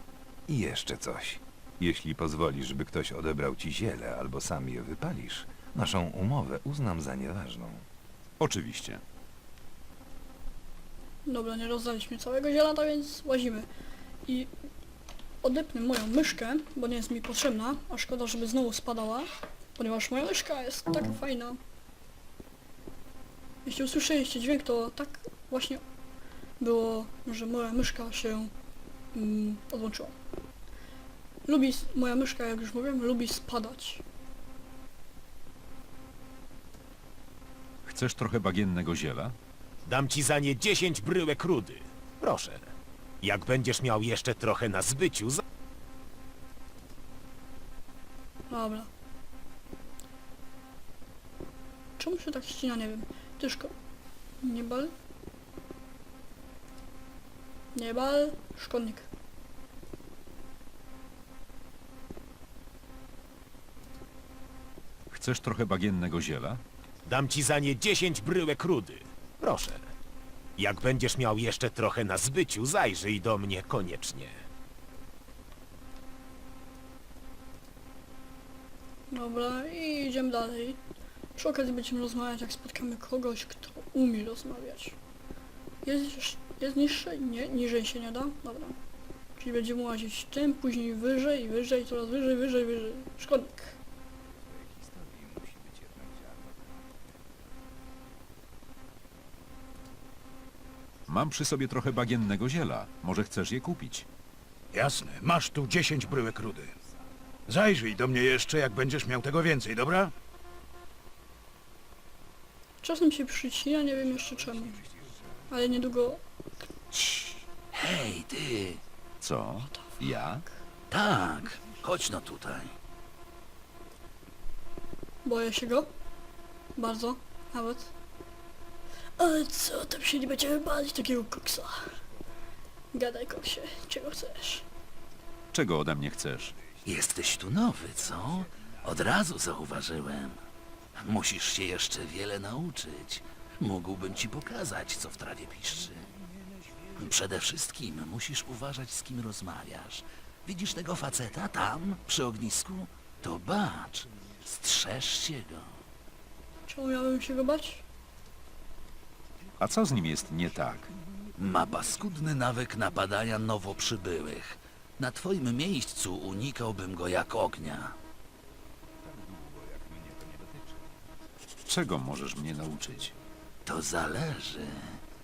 I jeszcze coś. Jeśli pozwolisz, by ktoś odebrał ci ziele albo sam je wypalisz, naszą umowę uznam za nieważną. Oczywiście. Dobra, nie rozdaliśmy całego ziela, tak więc łazimy. I odepnę moją myszkę, bo nie jest mi potrzebna, a szkoda, żeby znowu spadała, ponieważ moja myszka jest tak fajna. Jeśli usłyszeliście dźwięk, to tak właśnie było, że moja myszka się mm, odłączyła. Lubi, moja myszka, jak już mówiłem, lubi spadać. Chcesz trochę bagiennego ziela? Dam ci za nie 10 bryłek rudy. Proszę. Jak będziesz miał jeszcze trochę na zbyciu, za- Dobra. Czemu się tak ścina, nie wiem. Tyszko. Niebal? Niebal? Szkodnik. Chcesz trochę bagiennego ziela? Dam ci za nie 10 bryłek rudy. Proszę. Jak będziesz miał jeszcze trochę na zbyciu, zajrzyj do mnie koniecznie. Dobra, i idziemy dalej. Przy okazji będziemy rozmawiać, jak spotkamy kogoś, kto umie rozmawiać. Jest, jest niższy? Nie, niżej się nie da? Dobra. Czyli będziemy łazić tym, później wyżej, wyżej, coraz wyżej, wyżej, wyżej. Szkodnik. Mam przy sobie trochę bagiennego ziela. Może chcesz je kupić? Jasne, masz tu 10 bryłek rudy. Zajrzyj do mnie jeszcze, jak będziesz miał tego więcej, dobra? Czasem się przycina, nie wiem jeszcze czemu. Ale niedługo... Hej, ty! Co? Ja? Tak, chodź no tutaj. Boję się go. Bardzo. Nawet. Ale co, tam się nie będziemy bać takiego koksa. Gadaj koksie, czego chcesz? Czego ode mnie chcesz? Jesteś tu nowy, co? Od razu zauważyłem. Musisz się jeszcze wiele nauczyć. Mógłbym ci pokazać, co w trawie piszczy. Przede wszystkim musisz uważać, z kim rozmawiasz. Widzisz tego faceta tam, przy ognisku? To bacz, strzeżcie go. Czemu miałbym się go bać? A co z nim jest nie tak? Ma paskudny nawyk napadania nowo przybyłych. Na twoim miejscu unikałbym go jak ognia. Czego możesz mnie nauczyć? To zależy.